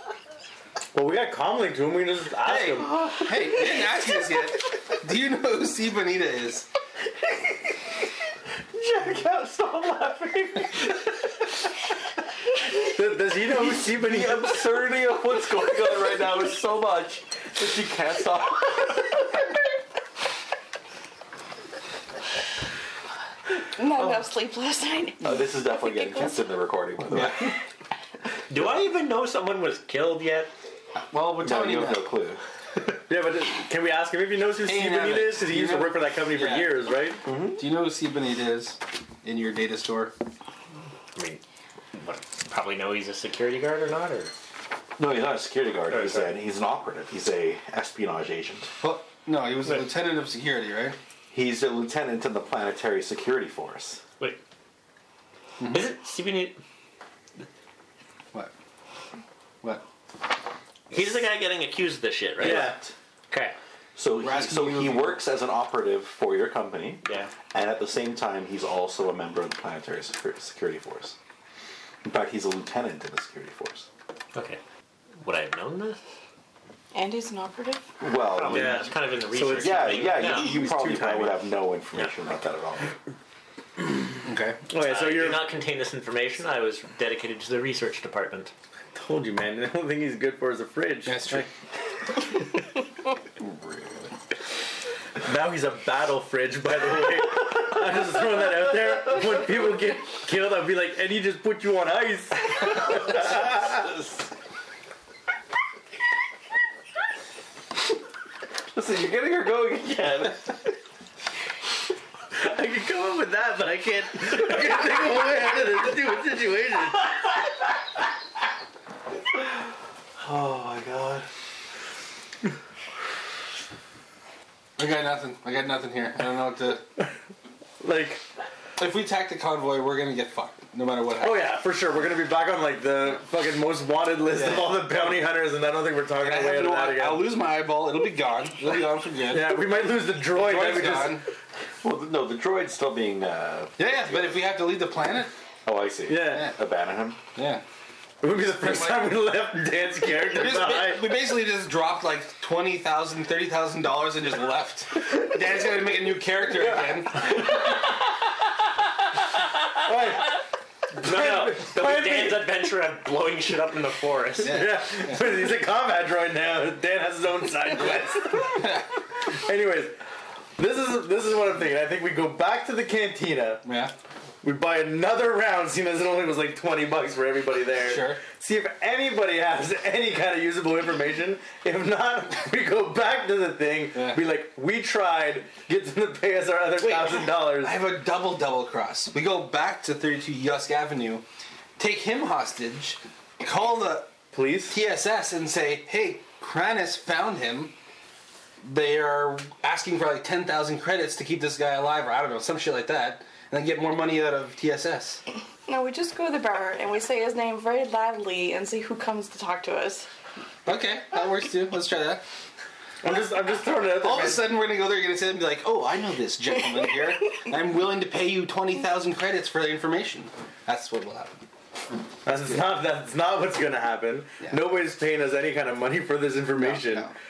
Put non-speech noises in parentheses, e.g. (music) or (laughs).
well, we got Comlink to him. We can just ask Hey. him. Hey, we didn't ask you this yet. Do you know who Steve Bonita is? Jack, out, stop laughing. does, does he know who Steve (laughs) The Bonita? absurdity of what's going on right now is so much that she can't stop. Not enough sleep last night. Oh, this is definitely getting kept in the recording, by the way. Do I even know someone was killed yet? Well, we're No, telling you you have no now. clue. Yeah, but uh, can we ask him if he knows who Hey, Steve you have Bonita it. is? Because he You used to have work for that company for Yeah. years, right? Do you know who Steve Bonita is in your data store? I mean, what, probably know he's a security guard or not, or No, he's not a security guard. Oh, he's, sorry. an, he's an operative. He's a espionage agent. Well, no, he was a Wait. lieutenant of security, right? He's a lieutenant in the Planetary Security Force. wait. Is it Stephen? What? What? He's the guy getting accused of this shit, right? Yeah. Okay. So he, asking so you he if- works as an operative for your company, Yeah. and at the same time, he's also a member of the Planetary Secur- Security Force. In fact, he's a lieutenant in the Security Force. Okay. Would I have known this? And he's an operative. Well, Probably yeah, Yeah. not. It's kind of in the research. So it's- yeah, Yeah. you, you He's probably too tiny. would have no information about that (laughs) at all. Okay. Okay, so I you're do not contain this information. I was dedicated to the research department. told you, man. (laughs) The only thing he's good for is a fridge. That's (laughs) true. Now he's a battle fridge, by the way. (laughs) I'm just throwing that out there. When people get killed, I'll be like, and he just put you on ice. Listen, you're getting her going again. I can come up with that, but I can't, I can't think of a way out of this stupid situation. Oh my god. I got nothing. I got nothing here. I don't know what to. Like, If we attack the convoy, we're gonna get fucked, no matter what happens. oh yeah, for sure. We're gonna be back on like the fucking most wanted list of all the bounty hunters, and I don't think we're talking And I our way out have of no, that I'll again. lose my eyeball. It'll be gone. It'll be gone for good. Yeah, we might lose the droid. that Droid's we just- gone. Well, no, the droid's still being. Uh, Yeah, yeah, but if we have to leave the planet, oh, I see. yeah, Abandon him. yeah. it would be the first time we left Dan's character We, just, behind. we basically just dropped like twenty thousand, thirty thousand dollars and just left. Dan's gonna make a new character again. (laughs) No, no. That'll Plan be B. Dan's adventure of blowing shit up in the forest. Yeah, (laughs) but he's a combat droid now. Dan has his own side (laughs) quest. Anyways, this is this is what I'm thinking. I think we go back to the cantina. Yeah, We buy another round, seeing as it only was like 20 bucks for everybody there. Sure. See if anybody has (laughs) any kind of usable information. If not, (laughs) we go back to the thing. Yeah. Be like, we tried. Get them to pay us our other thousand dollars. I have a double double cross. We go back to thirty-two Yusk Avenue, take him hostage, call the Please. TSS and say, "Hey, Kranus found him. they are asking for like 10,000 credits to keep this guy alive, or I don't know, some shit like that, and then get more money out of TSS. No, we just go to the bar and we say his name very loudly and see who comes to talk to us. Okay, that works too. Let's try that. I'm just I'm just throwing it out there. All of man. a sudden, we're gonna go there and gonna sit and be like, "Oh, I know this gentleman here. and I'm willing to pay you twenty thousand credits for the information." That's what will happen. That's not that's not what's gonna happen. Yeah. Nobody's paying us any kind of money for this information. No, no.